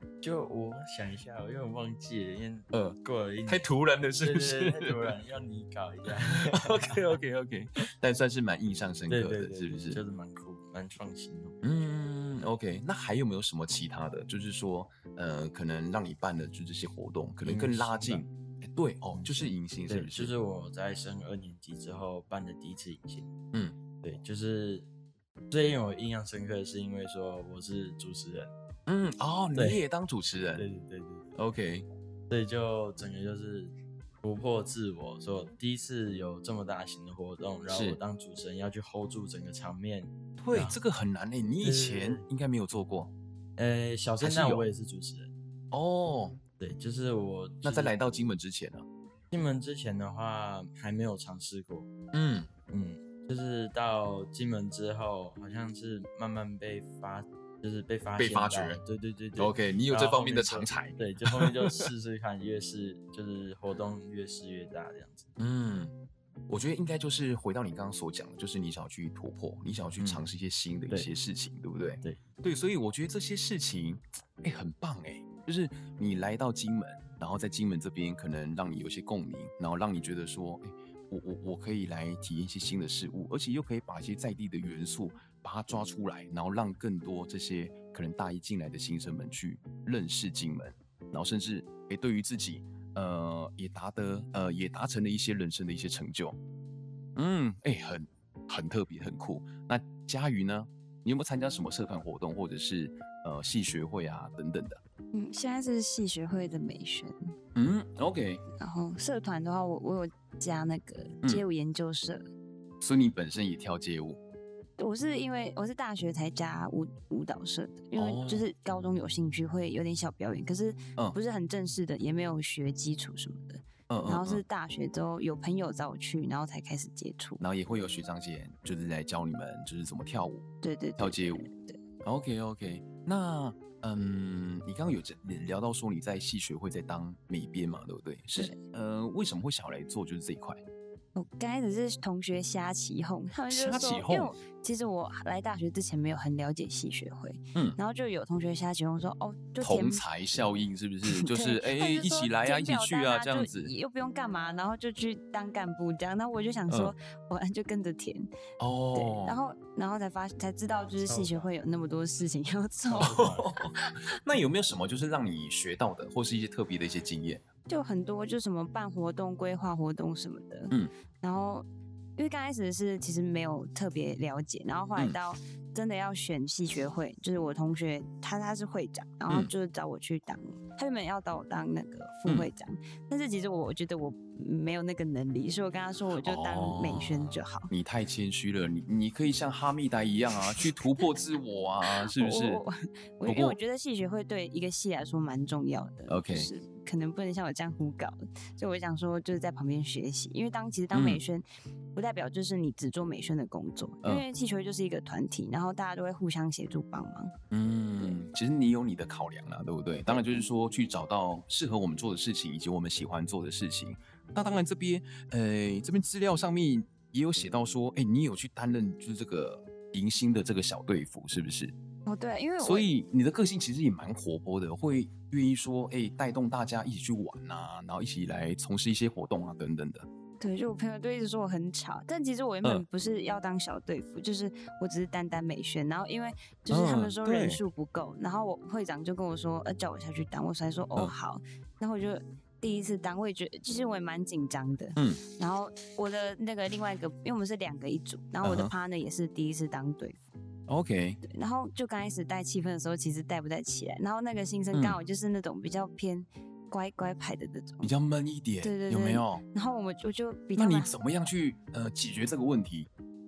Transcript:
就我想一下，我有点忘记了，因为呃过了一年太突然了，是对不对是？对，太突然，要你搞一 下。 OK OK OK，但 算是蛮印象深刻对的，对对，是不是？就是蛮酷，蛮创新的。嗯，OK，那还有没有什么其他的？就是说，呃，可能让你办的就这些活动，可能更迎拉新近吧。哎对哦，就是迎迎新，是嗯对，不是？就是我在升二年级之后办的第一次迎新。嗯对，就是最令我印象深刻的是，因为说我是主持人。嗯哦，对你也当主持对人对对对对。 ，OK，所以就整个就是突破自我，说第一次有这么大型的活动，然后是我当主持人要去 hold 住整个场面。对，这个很难诶，你以对对对前应该没有做过呃，小圣还是诞有我也是主持人，哦。对，就是我那在来到到金门之前呢、进门之前的话还没有尝试过，嗯，嗯，就是到进门之后好像是慢慢被发，就是被发被现发到掘对对对对 OK，你有然这后方后面面的就长才对，就后面就试试看，越试就是活动越试越大这样子。嗯，我觉得应该就是回到你刚刚所讲的，就是你想要去突破，你想要去嗯尝试一些新的一对些事情，对不对？对对，所以我觉得这些事情，哎、很棒哎、就是你来到金门，然后在金门这边可能让你有一些共鸣，然后让你觉得说，哎、我我我可以来体验一些新的事物，而且又可以把一些在地的元素把它抓出来，然后让更多这些可能大一进来的新生们去认识金门，然后甚至哎、诶对于自己呃也达得呃也达成了一些人生的一些成就，嗯，哎、很很特别，很酷。那佳瑜呢？你有没有参加什么社团活动，或者是呃系学会啊等等的？嗯，现在是系学会的美宣，嗯，OK。然后社团的话，我我有加那个嗯街舞研究社，所以你本身也跳街舞我是因为我是大学才加舞舞蹈社的，因为就哦是高中有兴趣会有点小表演，可是嗯不是很正式的，也没有学基础什么的。嗯，嗯然后是嗯大学之后有朋友找我去，然后才开始接触。然后也会有学长姐就是来教你们就是怎么跳舞、对对对，跳街舞对。 OK OK，那嗯，你刚刚有这聊到说你在戏学会在当美编嘛，对不对？是对呃，为什么会想要来做就是这一块？我刚开始是同学瞎起哄，他们就瞎是起说，哄因为我其实我来大学之前没有很了解戏学会，嗯然后就有同学瞎起哄说，哦，就填同才效应是不 是？就对是哎、他就一说起来啊，填一起表去单啊，啊，这样就子。又不用干嘛，然后就去当干部这样。那我就想说，嗯我 就跟着填，哦对，，然后然后才发才知道，就是哦戏学会有那么多事情要做，哦 那有没有什么就是让你学到的，或是一些特别的一些经验？ 就很多就什么办活动、规划活动什么的。嗯，然后因为刚开始是其实没有特别了解，然后后来嗯到真的要选系学会，就是我同学他他是会长，然后嗯就是找我去当，他原本要找我当那个副嗯会长，但是其实我觉得我没有那个能力，所以我跟他说我就当美宣就好。你太谦虚了，你你可以像哈密达一样啊，去突破自我啊，是不是哦我我我不因为我过觉得戏学会对一个戏来说蛮重要的。 OK 就是可能不能像我这样胡搞，所以我想说就是在旁边学习，因为当其实当美嗯宣、不代表就是你只做美宣的工作，嗯因为戏学会就是一个团体，然后大家都会互相协助帮忙。嗯，其实你有你的考量啦，对不对？当然就是说去找到适合我们做的事情，以及我们喜欢做的事情。那当然这边，呃，这边资料上面也有写到说，哎，你有去担任就是这个迎新的这个小队服，是不是？哦，对，因为我所以你的个性其实也蛮活泼的，会愿意说，哎，带动大家一起去玩啊，然后一起来从事一些活动啊，等等的。对，就我朋友都一直说我很吵，但其实我嗯原本不是要当小队服，就是我只是单单美宣，然后因为就是他嗯们说人对数不够，然后我会长就跟我说，呃，叫我下去当，我才说哦嗯好，然后我就第一次当，我也觉得其实我也蛮紧张的，嗯，然后我的那个另外一个，因为我们是两个一组，然后我的嗯 partner 也是第一次当队服， OK，对，然后就刚开始带气氛的时候，其实带不带起来，然后那个新生嗯刚好就是那种比较偏乖乖牌的那种，比较闷一点，对对有没对有？然后我们我就比那他你们怎么样去呃解决这个问题？